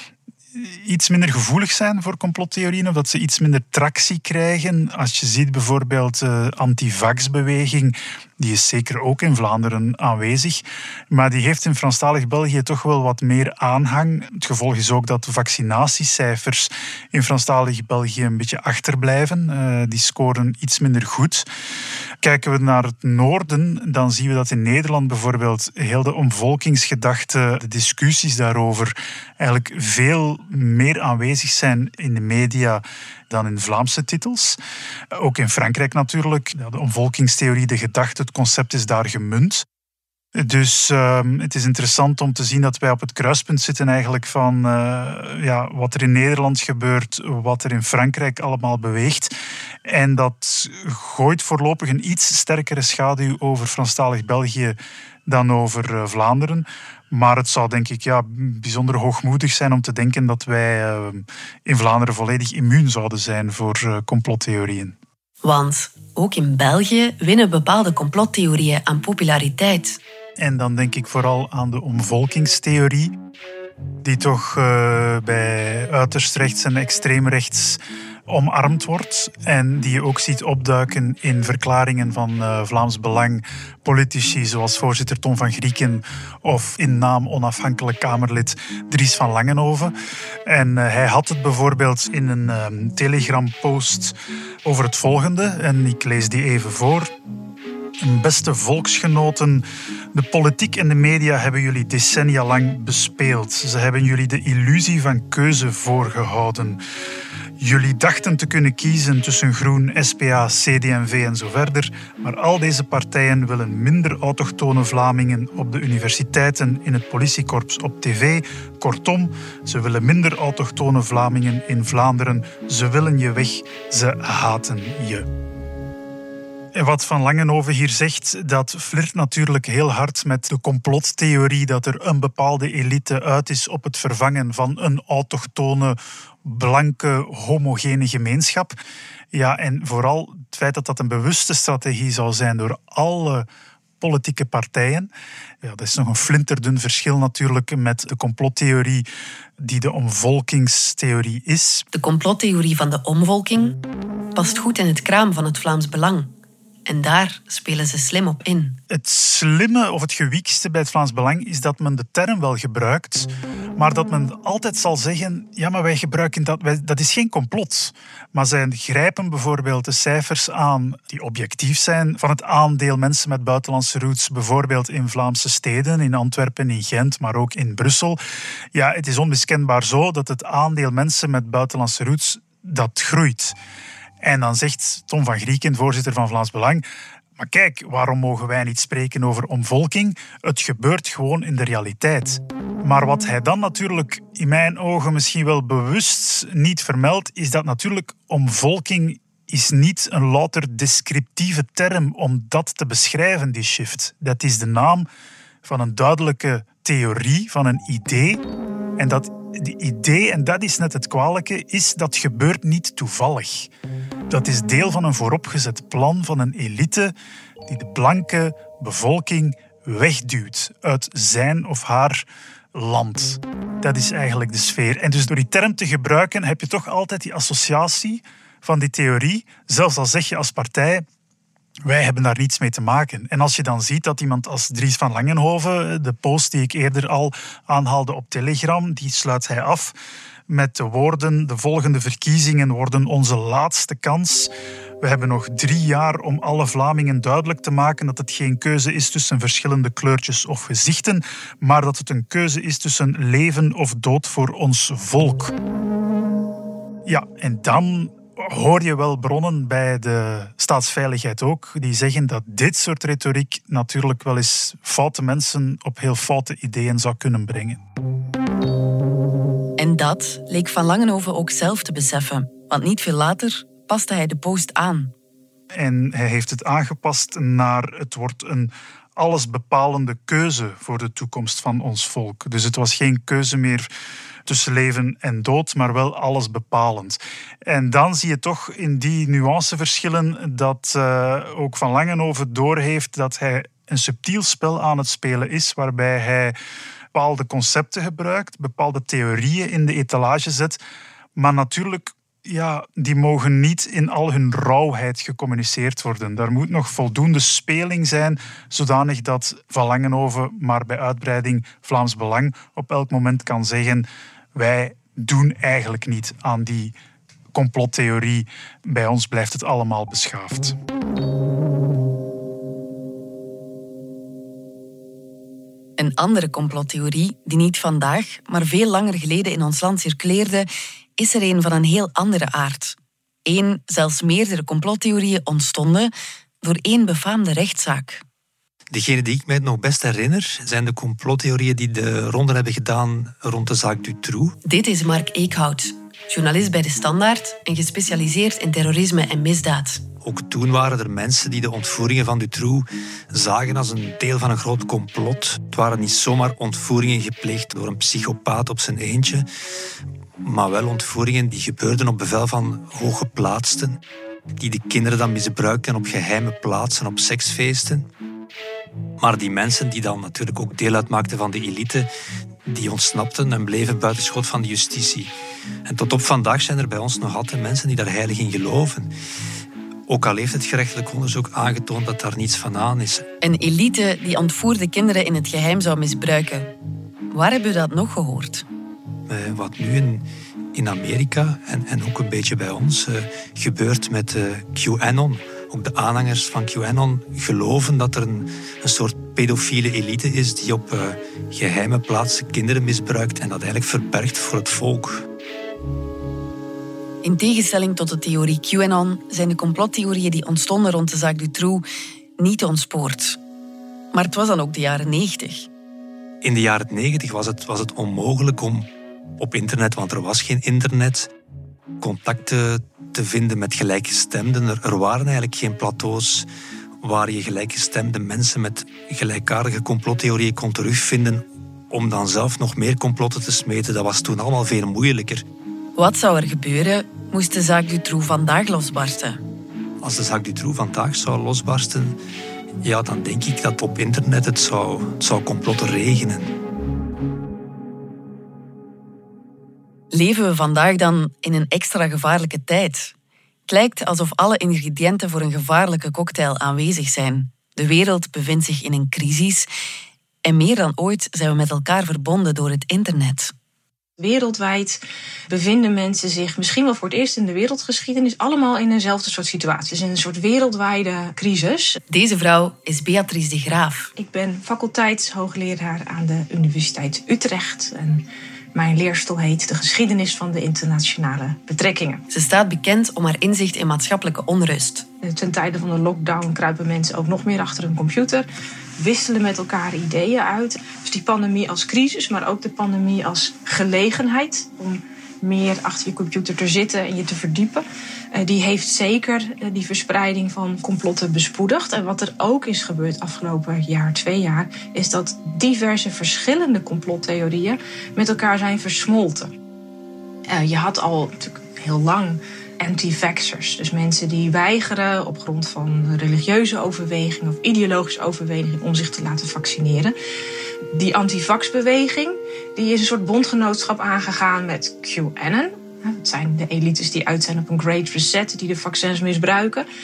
iets minder gevoelig zijn voor complottheorieën of dat ze iets minder tractie krijgen. Als je ziet bijvoorbeeld de uh, antivax-beweging, die is zeker ook in Vlaanderen aanwezig, maar die heeft in Franstalig België toch wel wat meer aanhang. Het gevolg is ook dat de vaccinatiecijfers in Franstalig België een beetje achterblijven. Uh, die scoren iets minder goed. Kijken we naar het noorden, dan zien we dat in Nederland bijvoorbeeld heel de omvolkingsgedachte, de discussies daarover, eigenlijk veel meer aanwezig zijn in de media dan in Vlaamse titels. Ook in Frankrijk natuurlijk. De omvolkingstheorie, de gedachte, het concept is daar gemunt. Dus uh, het is interessant om te zien dat wij op het kruispunt zitten eigenlijk van uh, ja, wat er in Nederland gebeurt, wat er in Frankrijk allemaal beweegt. En dat gooit voorlopig een iets sterkere schaduw over Franstalig België dan over uh, Vlaanderen. Maar het zou denk ik ja, bijzonder hoogmoedig zijn om te denken dat wij uh, in Vlaanderen volledig immuun zouden zijn voor complottheorieën. Want ook in België winnen bepaalde complottheorieën aan populariteit. En dan denk ik vooral aan de omvolkingstheorie, die toch uh, bij uiterst rechts en extreem rechts omarmd wordt en die je ook ziet opduiken in verklaringen van uh, Vlaams Belang, politici zoals voorzitter Tom van Grieken of in naam onafhankelijk Kamerlid Dries van Langenhoven. En uh, hij had het bijvoorbeeld in een uh, Telegram-post over het volgende en ik lees die even voor. Beste volksgenoten, de politiek en de media hebben jullie decennia lang bespeeld. Ze hebben jullie de illusie van keuze voorgehouden. Jullie dachten te kunnen kiezen tussen Groen, SPA, CD&V en zo verder, maar al deze partijen willen minder autochtone Vlamingen op de universiteiten, in het politiekorps, op tv. Kortom, ze willen minder autochtone Vlamingen in Vlaanderen. Ze willen je weg, ze haten je. Wat Van Langenhoven hier zegt, dat flirt natuurlijk heel hard met de complottheorie dat er een bepaalde elite uit is op het vervangen van een autochtone, blanke, homogene gemeenschap. Ja, en vooral het feit dat dat een bewuste strategie zou zijn door alle politieke partijen. Ja, dat is nog een flinterdun verschil natuurlijk met de complottheorie die de omvolkingstheorie is. De complottheorie van de omvolking past goed in het kraam van het Vlaams Belang. En daar spelen ze slim op in. Het slimme of het gewiekste bij het Vlaams Belang is dat men de term wel gebruikt, maar dat men altijd zal zeggen: ja, maar wij gebruiken dat, dat is geen complot. Maar zij grijpen bijvoorbeeld de cijfers aan die objectief zijn van het aandeel mensen met buitenlandse roots, bijvoorbeeld in Vlaamse steden, in Antwerpen, in Gent, maar ook in Brussel. Ja, het is onmiskenbaar zo dat het aandeel mensen met buitenlandse roots dat groeit. En dan zegt Tom van Grieken, voorzitter van Vlaams Belang, maar kijk, waarom mogen wij niet spreken over omvolking? Het gebeurt gewoon in de realiteit. Maar wat hij dan natuurlijk in mijn ogen misschien wel bewust niet vermeldt, is dat natuurlijk omvolking is niet een louter descriptieve term om dat te beschrijven, die shift. Dat is de naam van een duidelijke theorie, van een idee. En dat die idee, en dat is net het kwalijke, is dat gebeurt niet toevallig. Dat is deel van een vooropgezet plan van een elite die de blanke bevolking wegduwt uit zijn of haar land. Dat is eigenlijk de sfeer. En dus door die term te gebruiken heb je toch altijd die associatie van die theorie, zelfs al zeg je als partij wij hebben daar niets mee te maken. En als je dan ziet dat iemand als Dries van Langenhoven, de post die ik eerder al aanhaalde op Telegram, die sluit hij af met de woorden: de volgende verkiezingen worden onze laatste kans. We hebben nog drie jaar om alle Vlamingen duidelijk te maken dat het geen keuze is tussen verschillende kleurtjes of gezichten, maar dat het een keuze is tussen leven of dood voor ons volk. Ja, en dan hoor je wel bronnen bij de staatsveiligheid ook, die zeggen dat dit soort retoriek natuurlijk wel eens foute mensen op heel foute ideeën zou kunnen brengen. En dat leek Van Langenhoven ook zelf te beseffen, want niet veel later paste hij de post aan. En hij heeft het aangepast naar het wordt een allesbepalende keuze voor de toekomst van ons volk. Dus het was geen keuze meer tussen leven en dood, maar wel alles bepalend. En dan zie je toch in die nuanceverschillen dat uh, ook Van Langenhoven doorheeft dat hij een subtiel spel aan het spelen is, waarbij hij bepaalde concepten gebruikt, bepaalde theorieën in de etalage zet, maar natuurlijk ja, die mogen niet in al hun rauwheid gecommuniceerd worden. Daar moet nog voldoende speling zijn, zodanig dat Van Langenhoven, maar bij uitbreiding Vlaams Belang, op elk moment kan zeggen: wij doen eigenlijk niet aan die complottheorie. Bij ons blijft het allemaal beschaafd. Een andere complottheorie, die niet vandaag, maar veel langer geleden in ons land circuleerde, is er een van een heel andere aard. Eén, zelfs meerdere complottheorieën ontstonden door één befaamde rechtszaak. Degene die ik mij nog best herinner, zijn de complottheorieën die de ronde hebben gedaan rond de zaak Dutroux. Dit is Mark Eekhout, journalist bij De Standaard en gespecialiseerd in terrorisme en misdaad. Ook toen waren er mensen die de ontvoeringen van Dutroux zagen als een deel van een groot complot. Het waren niet zomaar ontvoeringen gepleegd door een psychopaat op zijn eentje, maar wel ontvoeringen die gebeurden op bevel van hooggeplaatsten, die de kinderen dan misbruikten op geheime plaatsen, op seksfeesten. Maar die mensen die dan natuurlijk ook deel uitmaakten van de elite, die ontsnapten en bleven buiten schot van de justitie. En tot op vandaag zijn er bij ons nog altijd mensen die daar heilig in geloven. Ook al heeft het gerechtelijk onderzoek aangetoond dat daar niets van aan is. Een elite die ontvoerde kinderen in het geheim zou misbruiken. Waar hebben we dat nog gehoord? Eh, wat nu in, in Amerika en, en ook een beetje bij ons uh, gebeurt met uh, QAnon. Ook de aanhangers van QAnon geloven dat er een, een soort pedofiele elite is die op uh, geheime plaatsen kinderen misbruikt en dat eigenlijk verbergt voor het volk. In tegenstelling tot de theorie QAnon zijn de complottheorieën die ontstonden rond de zaak Dutroux niet ontspoord. Maar het was dan ook de jaren 90. In de jaren 90 was het, was het onmogelijk om op internet, want er was geen internet, contacten te vinden met gelijkgestemden. Er, er waren eigenlijk geen plateaus waar je gelijkgestemde mensen met gelijkaardige complottheorieën kon terugvinden om dan zelf nog meer complotten te smeten. Dat was toen allemaal veel moeilijker. Wat zou er gebeuren moest de zaak Dutroux vandaag losbarsten? Als de zaak Dutroux vandaag zou losbarsten, ja, dan denk ik dat op internet het zou, het zou complotten regenen. Leven we vandaag dan in een extra gevaarlijke tijd? Het lijkt alsof alle ingrediënten voor een gevaarlijke cocktail aanwezig zijn. De wereld bevindt zich in een crisis en meer dan ooit zijn we met elkaar verbonden door het internet. Wereldwijd bevinden mensen zich misschien wel voor het eerst in de wereldgeschiedenis allemaal in eenzelfde soort situatie. Dus in een soort wereldwijde crisis. Deze vrouw is Beatrice de Graaf. Ik ben faculteitshoogleraar aan de Universiteit Utrecht. En mijn leerstoel heet De geschiedenis van de internationale betrekkingen. Ze staat bekend om haar inzicht in maatschappelijke onrust. Ten tijde van de lockdown kruipen mensen ook nog meer achter hun computer wisselen met elkaar ideeën uit. Dus die pandemie als crisis, maar ook de pandemie als gelegenheid om meer achter je computer te zitten en je te verdiepen. Uh, die heeft zeker uh, die verspreiding van complotten bespoedigd. En wat er ook is gebeurd afgelopen jaar, twee jaar, is dat diverse verschillende complottheorieën met elkaar zijn versmolten. Uh, je had al natuurlijk heel lang anti-vaxxers. Dus mensen die weigeren op grond van religieuze overweging of ideologische overweging om zich te laten vaccineren. Die anti-vax-beweging die is een soort bondgenootschap aangegaan met QAnon. Het zijn de elites die uit zijn op een Great Reset, die de vaccins misbruiken.